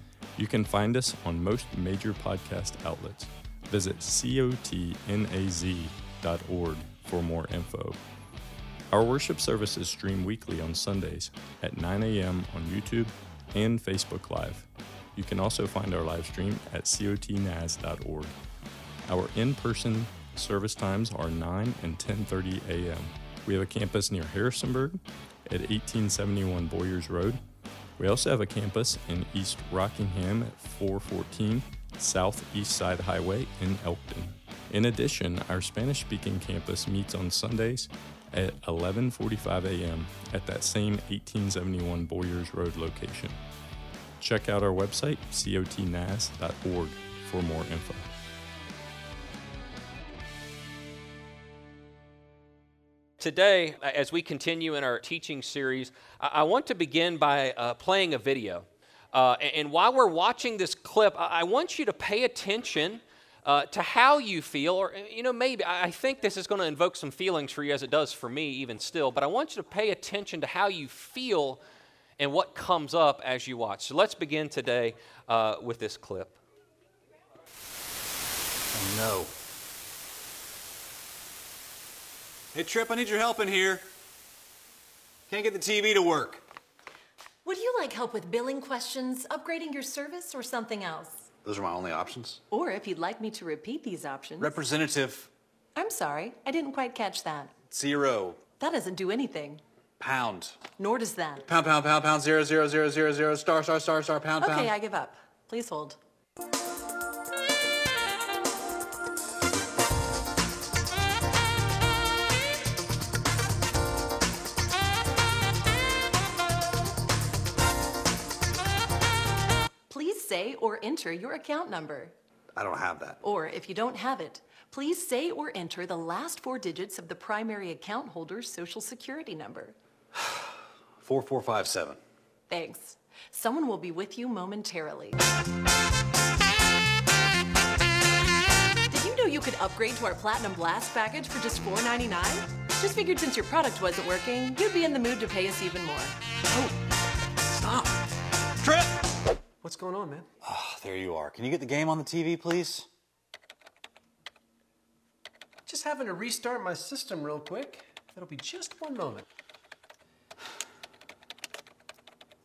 You can find us on most major podcast outlets. Visit cotnaz.org for more info. Our worship services stream weekly on Sundays at 9 a.m. on YouTube and Facebook Live. You can also find our live stream at cotnaz.org. Our in-person service times are 9 and 10:30 a.m. We have a campus near Harrisonburg at 1871 Boyers Road. We also have a campus in East Rockingham at 414 South East Side Highway in Elkton. In addition, our Spanish-speaking campus meets on Sundays at 11:45 a.m. at that same 1871 Boyers Road location. Check out our website cotnaz.org for more info. Today, as we continue in our teaching series, I want to begin by uh, playing a video. Uh, and while we're watching this clip, I want you to pay attention uh, to how you feel, or, you know, maybe I think this is going to invoke some feelings for you as it does for me, even still, but I want you to pay attention to how you feel and what comes up as you watch. So let's begin today uh, with this clip. Oh, no. Hey, Trip, I need your help in here. Can't get the TV to work. Would you like help with billing questions, upgrading your service, or something else? Those are my only options. Or if you'd like me to repeat these options. Representative. I'm sorry, I didn't quite catch that. Zero. That doesn't do anything. Pound. Nor does that. Pound, pound, pound, pound, zero, zero, zero, zero, zero, star, star, star, star, pound, okay, pound. Okay, I give up. Please hold. Say or enter your account number. I don't have that. Or if you don't have it, please say or enter the last four digits of the primary account holder's social security number. 4457. Thanks. Someone will be with you momentarily. Did you know you could upgrade to our Platinum Blast package for just $4.99? Just figured since your product wasn't working, you'd be in the mood to pay us even more. Oh! What's going on, man? Oh, there you are. Can you get the game on the TV, please? Just having to restart my system real quick. That'll be just one moment.